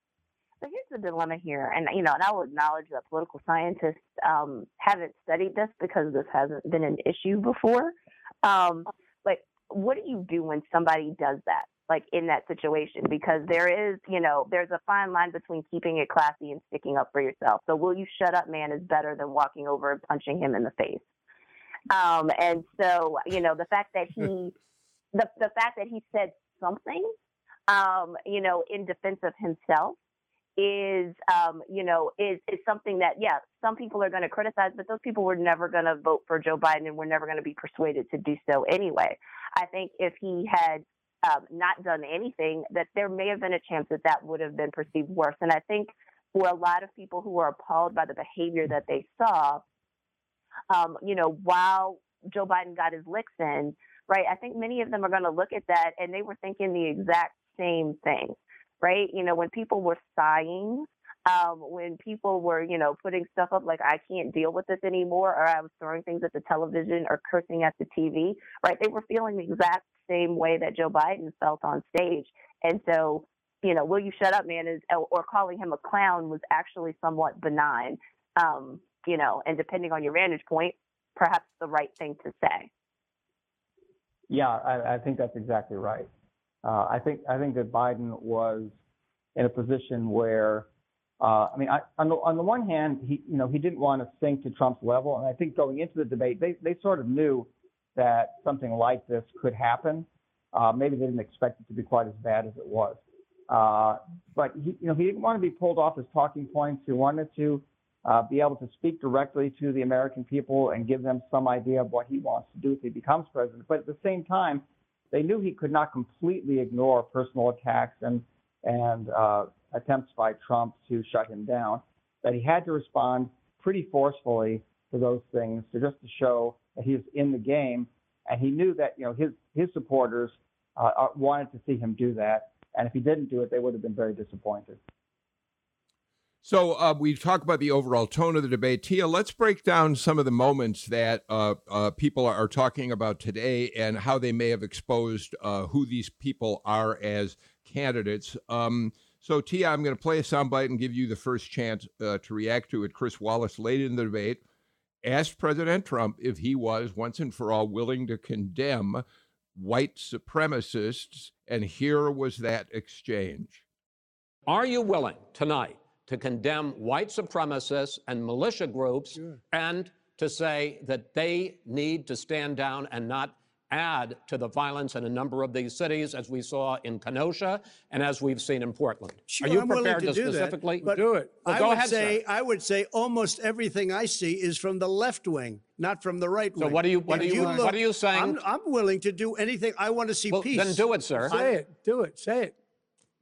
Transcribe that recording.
So here's the dilemma here, and you know, and I will acknowledge that political scientists um, haven't studied this because this hasn't been an issue before. Um, like, what do you do when somebody does that? Like in that situation, because there is, you know, there's a fine line between keeping it classy and sticking up for yourself. So, will you shut up, man, is better than walking over and punching him in the face. Um, and so, you know, the fact that he, the the fact that he said something, um, you know, in defense of himself is um, you know is is something that yeah some people are going to criticize but those people were never going to vote for joe biden and were never going to be persuaded to do so anyway i think if he had um, not done anything that there may have been a chance that that would have been perceived worse and i think for a lot of people who are appalled by the behavior that they saw um, you know while joe biden got his licks in right i think many of them are going to look at that and they were thinking the exact same thing right? You know, when people were sighing, um, when people were, you know, putting stuff up like I can't deal with this anymore, or I was throwing things at the television or cursing at the TV, right? They were feeling the exact same way that Joe Biden felt on stage. And so, you know, will you shut up, man, is or calling him a clown was actually somewhat benign. Um, you know, and depending on your vantage point, perhaps the right thing to say. Yeah, I, I think that's exactly right. Uh, I think I think that Biden was in a position where, uh, I mean, I, on the on the one hand, he you know he didn't want to sink to Trump's level, and I think going into the debate, they they sort of knew that something like this could happen. Uh, maybe they didn't expect it to be quite as bad as it was, uh, but he you know he didn't want to be pulled off his talking points. He wanted to uh, be able to speak directly to the American people and give them some idea of what he wants to do if he becomes president. But at the same time they knew he could not completely ignore personal attacks and and uh, attempts by Trump to shut him down. That he had to respond pretty forcefully to those things to just to show that he is in the game. And he knew that you know his his supporters uh, uh wanted to see him do that. And if he didn't do it, they would have been very disappointed. So uh, we talk about the overall tone of the debate. Tia, let's break down some of the moments that uh, uh, people are talking about today and how they may have exposed uh, who these people are as candidates. Um, so, Tia, I'm going to play a soundbite and give you the first chance uh, to react to it. Chris Wallace, late in the debate, asked President Trump if he was once and for all willing to condemn white supremacists, and here was that exchange. Are you willing tonight? to condemn white supremacists and militia groups sure. and to say that they need to stand down and not add to the violence in a number of these cities, as we saw in Kenosha and as we've seen in Portland. Sure, Are you I'm prepared to, to specifically that, do it? Well, I go would ahead, say sir. I would say almost everything I see is from the left wing, not from the right wing. So what are you what if are you, you look, what are you saying? I'm, I'm, willing to do anything. I want to see well, peace. Then do it, sir. Say it. Do it. Say it.